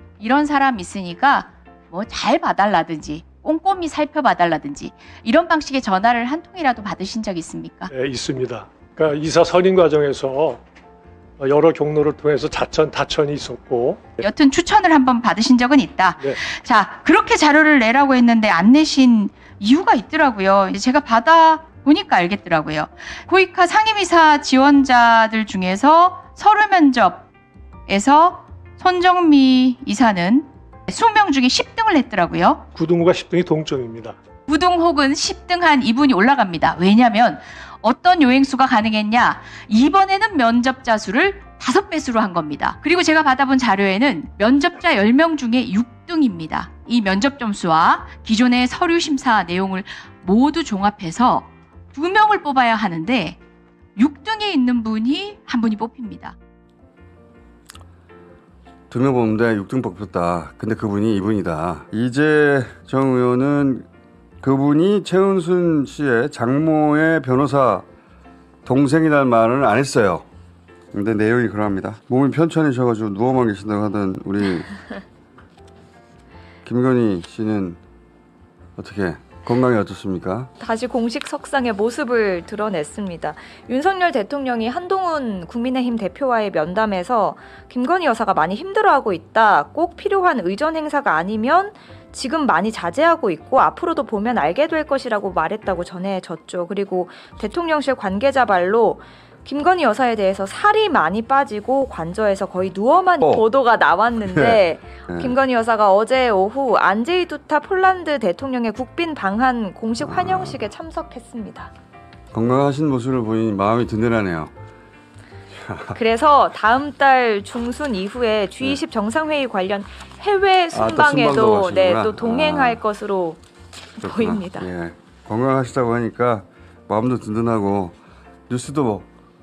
이런 사람 있으니까 뭐 잘 봐달라든지 꼼꼼히 살펴봐달라든지 이런 방식의 전화를 한 통이라도 받으신 적 있습니까? 네, 있습니다. 그러니까 이사 선임 과정에서 여러 경로를 통해서 자천, 다천이 있었고 여튼 추천을 한번 받으신 적은 있다. 네. 자, 그렇게 자료를 내라고 했는데 안 내신 이유가 있더라고요. 제가 받아 보니까 알겠더라고요. 고이카 상임이사 지원자들 중에서 서류 면접에서 손정미 이사는 수명 중에 10등을 했더라고요. 구등호가 10등이 동점입니다. 9등 혹은 10등 한 이분이 올라갑니다. 왜냐하면 어떤 요행수가 가능했냐? 이번에는 면접자 수를 다섯 배수로 한 겁니다. 그리고 제가 받아본 자료에는 면접자 10명 중에 6등입니다. 이 면접 점수와 기존의 서류 심사 내용을 모두 종합해서 두 명을 뽑아야 하는데 6등에 있는 분이 한 분이 뽑힙니다. 두명 보는데 6등 뽑혔다. 근데 그분이 이분이다. 이재정 의원은 그분이 최은순 씨의 장모의 변호사 동생이라는 말을 안 했어요. 근데 내용이 그러합니다. 몸이 편찮으셔가지고 누워만 계신다고 하던 우리 김건희 씨는 어떻게 건강이 어떻습니까? 다시 공식 석상의 모습을 드러냈습니다. 윤석열 대통령이 한동훈 국민의힘 대표와의 면담에서 김건희 여사가 많이 힘들어하고 있다. 꼭 필요한 의전 행사가 아니면 지금 많이 자제하고 있고 앞으로도 보면 알게 될 것이라고 말했다고 전해졌죠. 그리고 대통령실 관계자 말로 김건희 여사에 대해서 살이 많이 빠지고 관저에서 거의 누워만 어. 보도가 나왔는데 네. 김건희 여사가 어제 오후 안제이 두타 폴란드 대통령의 국빈 방한 공식 환영식에 참석했습니다. 건강하신 모습을 보니 마음이 든든하네요. 그래서 다음 달 중순 이후에 G20 정상회의 관련 해외 아, 순방에도 가시는구나. 네, 또 동행할 아. 것으로 그렇구나. 보입니다. 예. 건강하시다고 하니까 마음도 든든하고 뉴스도 뭐